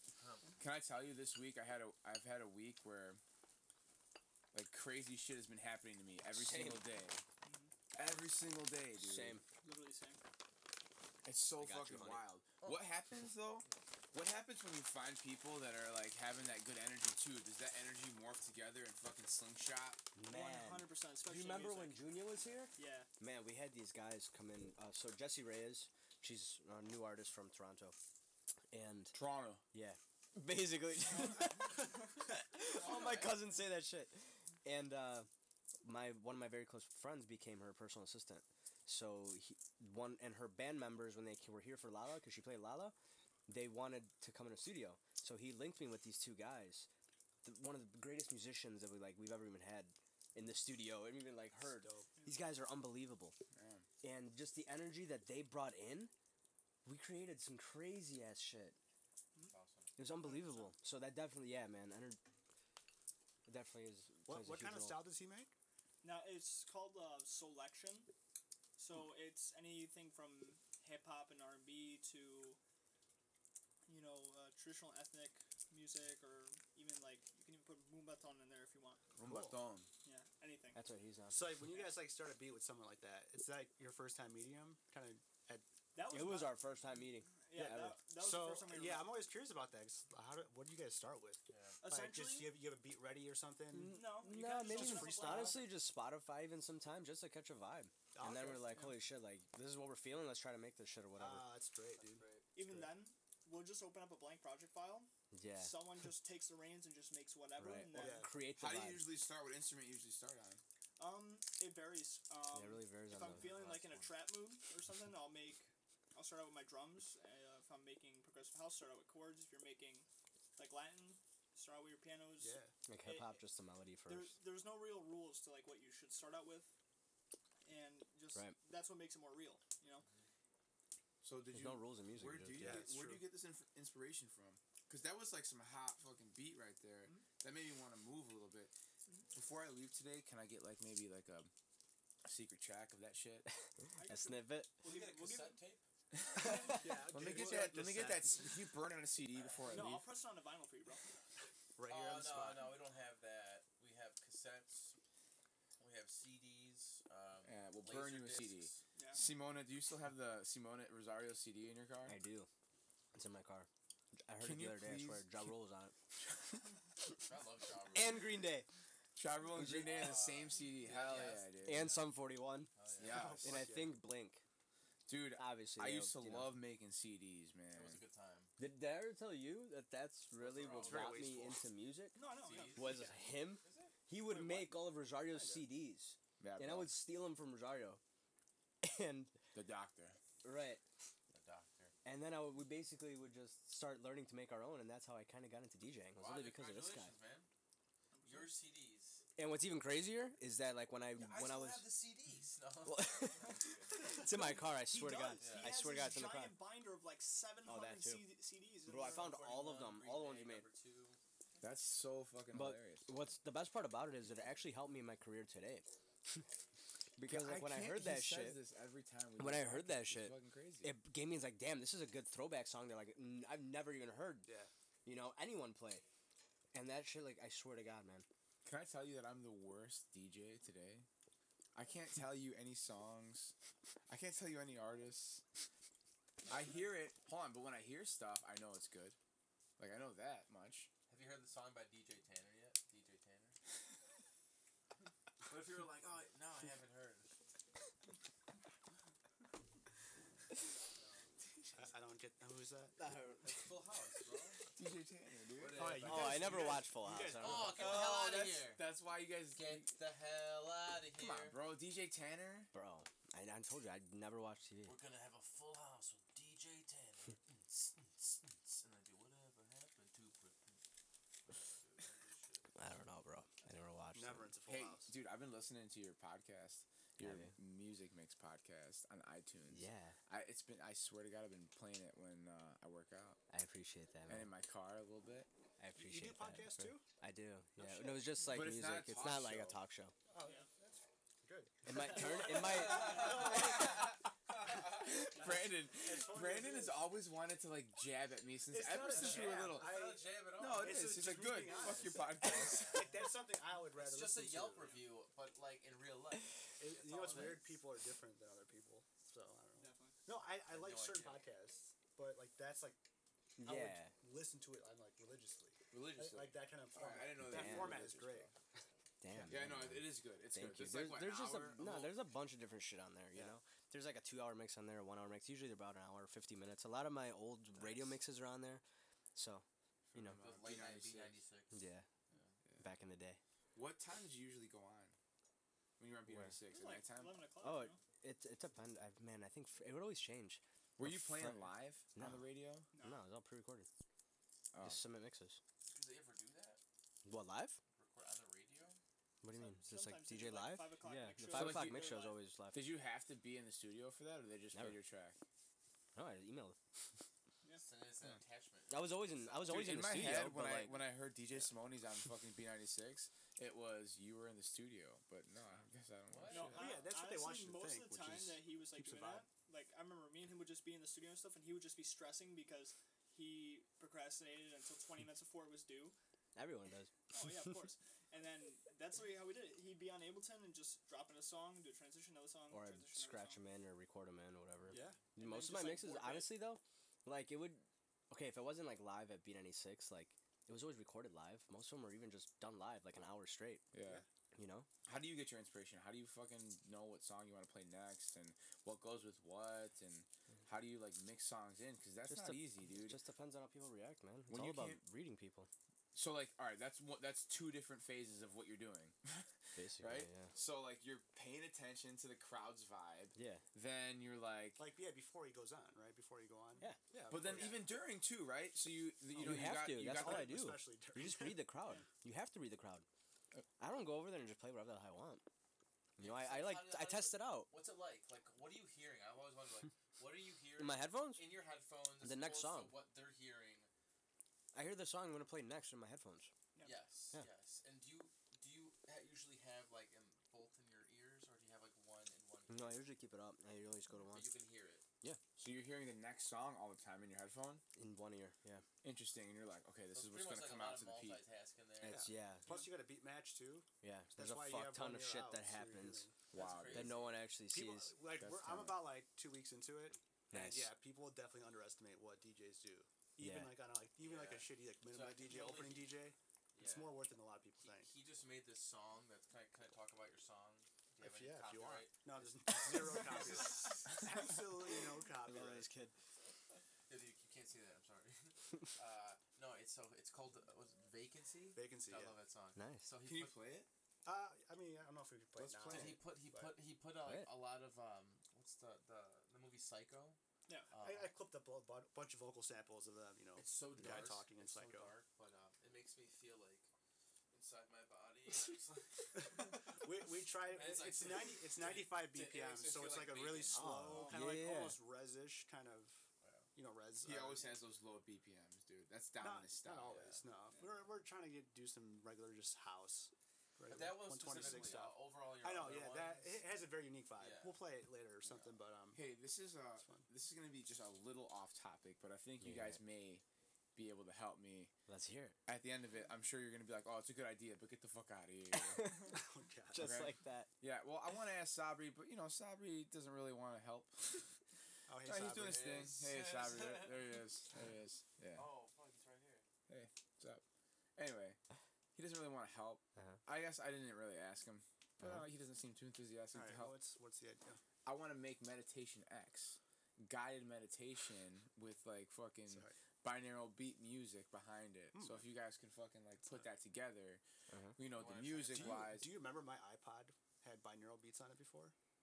Can I tell you this week I had a I've had a week where like crazy shit has been happening to me every Same. single day. Every single day, dude. Same. Literally same. It's so I got you, fucking honey. wild. What happens though? What happens when you find people that are like having that good energy too? Does that energy morph together and fucking slingshot? One Man. hundred percent. Do you Especially remember when music. Junior was here? Yeah. Man, we had these guys come in. Uh, so Jessie Reyes, she's a new artist from Toronto, and Toronto. basically, all my cousins say that shit. And uh, my one of my very close friends became her personal assistant. So he, one and her band members when they ca- were here for Lala because she played Lala, they wanted to come in a studio. So he linked me with these two guys. the, one of the greatest musicians that we like we've ever even had in the studio and even like heard. These guys are unbelievable, and just the energy that they brought in, we created some crazy ass shit. It was unbelievable. So that definitely, yeah, man, ener- it definitely is. What, plays a what kind huge of role. style does he make? Now it's called uh, selection. So it's anything from hip hop and R and B to, you know, uh, traditional ethnic music, or even like you can even put mumbaton in there if you want. Rumba Stone. Yeah, anything. That's what he's on. So like, when you guys like start a beat with someone like that, it's like your first time meeting him, kind of. That was, It was about- our first time meeting. yeah, yeah. that, that was so the first time we yeah, yeah, I'm always curious about that. 'cause How do, what do you guys start with? Like, essentially. just you have, you have a beat ready or something. no, you No, kinda maybe just even off the fly. honestly just Spotify even sometimes just to catch a vibe. Oh, and Ah, then we're like, holy shit, like this is what we're feeling. Let's try to make this shit or whatever. ah, that's great, dude. even then, we'll just open up a blank project file. yeah, Someone just takes the reins and just makes whatever. right. And Or then, Yeah. create the How do vibe. you usually start? What instrument you usually start on? Um, it varies. Um, yeah, it really varies if on I'm the feeling like in a platform. trap mood or something, I'll make. I'll start out with my drums. Uh, if I'm making progressive house, start out with chords. If you're making like Latin, start out with your pianos. Yeah. like hip hop, just the melody There, first. there's no real rules to like what you should start out with, and just Right. that's what makes it more real. You know, So did There's you? no rules in music. Where dude. do you Yeah, get, it's where do you get this inf- inspiration from? Because that was like some hot fucking beat right there. That made me want to move a little bit. Before I leave today, can I get like maybe like a secret track of that shit? A snippet. we'll give, get a it- we'll give, cassette tape? it- let me dude, get we'll that. get Let me get this that. s- Can you burn it on a CD before I no, I'll leave? press it on a vinyl for you, bro. Right here Oh, on the no, spot. no, we don't have that. We have cassettes. We have CDs. Um, Yeah, Uh, we'll burn you a CD. Laserdiscs. Yeah. Simona, do you still have the Simona Rosario CD in your car? I do. It's in my car. I heard Can it the you other day. I swear, please- Ja Rule's on it. I love John And Green Day. Ja Rule and Green Day in the Uh, same CD. Hell yeah. yeah, dude. And Sum 41. yeah, And I think Blink. dude. Obviously. I they- used to you know. love making CDs, man. It was a good time. Did, did I ever tell you that that's really wrong. what It's very got me wasteful. into music? No, no, no. CDs. Was him? Is it? He would Wait, what? make all of Rosario's CDs, Yeah, and I bro. would steal them from Rosario. And the doctor. right, The doctor. and then I would, we basically would just start learning to make our own, and that's how I kind of got into DJing. Was really dude, because of this guy. congratulations, man. Your CDs. And what's even crazier is that like when I when I still was have the CDs. No. Well- it's in my car. I swear to God, does. He I has swear to this God, it's in the car. giant binder of like 700 that too. CD- CDs. in Bro, I there. found all of 41, them, Green all the ones Day, you made. number two. That's so fucking But- hilarious. What's the best part about it is that it actually helped me in my career today. because like when I heard that shit, every time when I heard that shit, fucking crazy. it gave me it's like, damn, this is a good throwback song. They're like, mm, I've never even heard, Yeah. you know, anyone play. And that shit, like, I swear to God, man. Can I tell you that I'm the worst DJ today? I can't tell you any songs. I can't tell you any artists. I hear it. Hold on, but when I hear stuff, I know it's good. Like I know that much. Have you heard the song by DJ Tanner yet? DJ Tanner. what if you were like, oh no, I haven't heard. I, I don't get who's that. That's Full House, bro. DJ Tanner, dude. What Oh, is- you oh, guys- I never you guys- watched Full you House. guys- I don't know. Oh, get the hell out of that's, here! that's why you guys Get the hell out of here! Come on, bro. DJ Tanner. Bro, I, I told you, I never watched TV. We're gonna have a full house with DJ Tanner. and I do whatever happened to. I don't know, bro. I never watched Never it. into Full Hey, House. dude, I've been listening to your podcast, your Have music mix podcast on iTunes. Yeah, I, it's been. I swear to God, I've been playing it when uh, I work out I appreciate that, and man. in my car a little bit. I You, you appreciate do that. podcasts bro. too? I do. Yeah, no, it's just like But it's music. not a It's not, talk like a show. talk show. Oh, yeah. That's good. It might turn. It might. Brandon, funny Brandon as has always wanted to like jab at me since It's ever not a since you were jab. little. I don't jam at all. no, it It's is. just- He's just like, good. being Fuck honest. your podcast. like, that's something I would rather. It's just a listen to Yelp than- review, but like in real life. It, That's you know all what's it weird? is. People are different than other people, so I don't know. Definitely. No, I, I have like no certain idea. podcasts, but like that's like I yeah. would listen to it. I'm like religiously, Religiously. like, like that kind of All right, format. I didn't know that that. format is Religious, great. Damn. Yeah, no, man. it, it is good. It's Thank good. you. It's There's, like what, there's just a hour? no. Well, There's a bunch of different shit on there. You Yeah. know, there's like a two-hour mix on there, a one-hour mix. Usually they're about an hour, fifty minutes. A lot of my old radio mixes are on there, so you know, From, Those uh, late night B96. B96. yeah. Back in the day, What time did you usually go on when you were on B96? At It's like nighttime? 11 o'clock. Oh, you know? it it depends. I, man, I think f- it would always change. a Were you playing friend- live No. on the radio? No, it's all pre-recorded. Oh. Just submit mixes. Do they ever do that? What live? Record on the radio? What do you mean? Just like Sometimes they DJ do, live? like, five o'clock yeah, mix the shows. five So, like, o'clock you- mix show is always live. Did you have to be in the studio for that, or they just Never. played your track? No, I emailed. It's an, it's an Hmm. attachment. I was always in. I was always Dude, in, the my studio. head when but I like, when I heard DJ Simone's on fucking B ninety six, it was you were in the studio, but no, I guess I don't know. What? shit. No, Well, yeah, that's what honestly, they want you to most think, of the which time is that he was like keeps the doing that, like I remember me and him would just be in the studio and stuff, and he would just be stressing because he procrastinated until twenty minutes before it was due. everyone does. Oh yeah, of course. And then that's the way how we did it. He'd be on Ableton and just drop in a song, do a transition, another song, Or I'd transition, another scratch song. them in or record them in or whatever. Yeah. Dude, And Most of my then mixes, just, like, work it. honestly though, like it would. Okay, if it wasn't like live at B ninety six, like it was always recorded live. Most of them were even just done live, like an hour straight. Yeah. You know. How do you get your inspiration? How do you fucking know what song you want to play next, and what goes with what, and how do you like mix songs in? Because that's Mm-hmm. Just a- not easy, It dude. just depends on how people react, man. It's When all you about can't- reading people, so like, all right, that's one, that's two different phases of what you're doing, basically. right? Yeah. So like, you're paying attention to the crowd's vibe. Yeah. Then you're like, Like yeah, before he goes on, right? Before you go on. Yeah. Oh, Yeah. but then before- even during too, right? So you you, You know you have got, to, You that's got all the- I do. Especially during. You just read the crowd. You have to read the crowd. I don't go over there and just play whatever the hell I want. You know, Yeah, I, I so like how I do- how do test it out What's it like? Like, what are you hearing? I've always wondered, like, what are you hearing in my headphones. in your headphones? as The next opposed to song. what they're hearing. I hear the song I'm gonna play next in my headphones. Yeah. Yes, Yeah. yes. And do you do you ha- usually have like in both in your ears, or do you have like one and one? No, I usually keep it up. I always go to Mm, But one you can hear it. So you're hearing the next song all the time in your headphone. in one ear. Yeah, Interesting, and you're like, okay, this So is it's what's pretty gonna much like a lot of come out to the peak. multitasking there. it's yeah, Plus you got a beat match too. yeah. There's a That's why you fuck have ton of one ear shit out, that so you're happens hearing. Wow, crazy. that no one actually People sees. like That's we're, I'm talent. about like two weeks into it, and Nice. yeah, people definitely underestimate what DJs do. Even Yeah. like on a, like even like a Yeah. shitty like I minimum can DJ only opening he- DJ, it's Yeah. more worth than a lot of people He, think. he just made this song. That's can I, can I talk about your song? Do you have If, any yeah, if you want. copyright? No, there's zero copyright. Absolutely no copyright. kid. Yeah, you, you can't see that. I'm sorry. uh, no, it's so it's called uh, was it vacancy. Vacancy. I Yeah. love that song. Nice. So he put, play it? Uh, I mean, I don't know if we can play Let's it now. play Did it. he put he But- put he put uh, Right. like, a lot of um what's the the the movie Psycho? Yeah. Uh, Um, I, I clipped up a bu- bunch of vocal samples of them, you know. it's so the guy dark. talking in it's so Psycho. dark, but um, it makes me feel like inside my body. it's like- We, we try And it's, it's like- it's ninety it's ninety five It- it BPM, makes me so feel it's like like, a really bacon. slow, Oh, kind of yeah. like almost resish kind of, you know, res. He uh, always has those low BPMs, dude. That's not, dominant not style. always. No, we're, we're trying to get do some regular just house. But regular that one 126 specifically. Uh, overall, your I know. other Yeah, that ones- it has a very unique vibe. Yeah. We'll play it later or something, but um, Hey, this is uh, It's fun. this is gonna be just a little off topic, but I think you Yeah. guys may be able to help me. Let's hear it. At the end of it, I'm sure you're gonna be like, "Oh, it's a good idea," but get the fuck out of here. oh god, Just Okay. like that. yeah. Well, I want to ask Sabri, but you know, Sabri doesn't really want to help. oh hey, No, he's Sabri. doing his thing. Yes. Hey, Sabri, there, there he is. There he is. Yeah. Oh fuck, it's right here. Anyway, he doesn't really want to help. Uh-huh. I guess I didn't really ask him, but Uh-huh. uh, he doesn't seem too enthusiastic All to right, help. what's what's the idea? I want to make meditation X, guided meditation with like fucking Sorry. binaural beat music behind it. So Hmm. if you guys can fucking like put that together, Uh-huh. you know Wanna try the it? Do music you, wise, do you remember my iPod had binaural beats on it before?